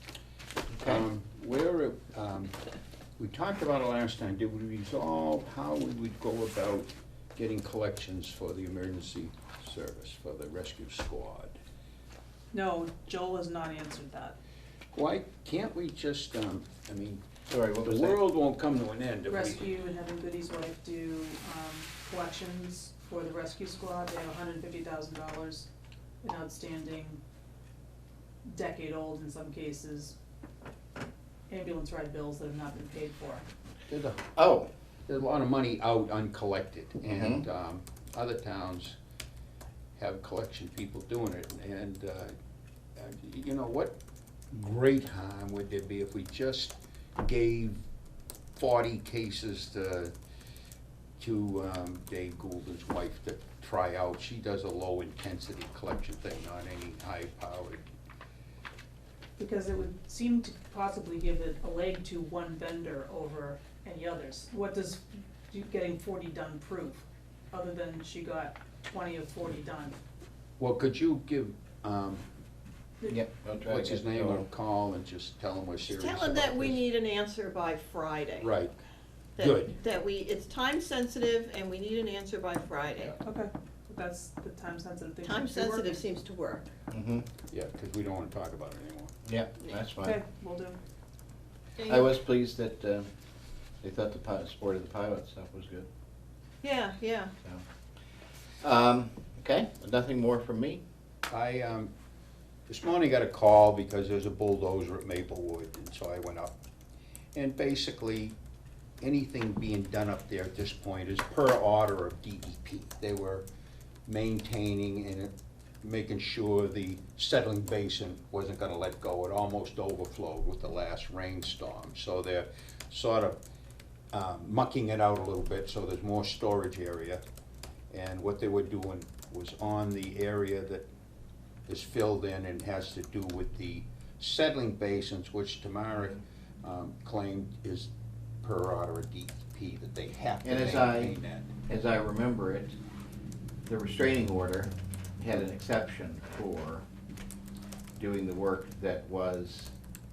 Okay. Um, Where, um, we talked about it last time, did we resolve how we would go about getting collections for the emergency service, for the rescue squad? No, Joel has not answered that. Why can't we just, um, I mean, Sorry, what the was that? world won't come to an end if we. Rescue and having Goody's wife do, um, collections for the rescue squad, they have hundred and fifty thousand dollars in outstanding, decade-old in some cases, ambulance ride bills that have not been paid for. There's a, Oh, there's a lot of money out uncollected, Mm-hmm. and, um, other towns have collection people doing it, and, uh, uh, you know, what great harm would there be if we just gave forty cases to, to, um, Dave Goulden's wife to try out, she does a low-intensity collection thing, not any high-powered, Because it would seem to possibly give it a leg to one vendor over any others. What does you getting forty done prove, other than she got twenty of forty done? well, could you give, um, yeah. I'll try what's to his get name, a Joel. call and just tell him we're serious Tell him about that we this? need an answer by Friday. Right, That- good. That we, it's time sensitive and we need an answer by Friday. Okay, that's the time sensitive thing. Time sensitive seems to work. Mhm. Yeah, because we don't want to talk about it anymore. Yeah, that's fine. Okay, we will do. I was pleased that uh, they thought the pi- sport of the pilot stuff was good, Yeah, yeah. so. Um, Okay, nothing more from me? I, um, this morning got a call because there's a bulldozer at Maplewood, and so I went up. And basically, anything being done up there at this point is per order of DEP. They were maintaining and making sure the settling basin wasn't gonna let go. It almost overflowed with the last rainstorm, so they're sort of um, mucking it out a little bit, so there's more storage area. And what they were doing was on the area that is filled in and has to do with the settling basins, which Tamara um, claimed is per order of DEP, that they have to And as I- maintain that. As I remember it, the restraining order had an exception for doing the work that was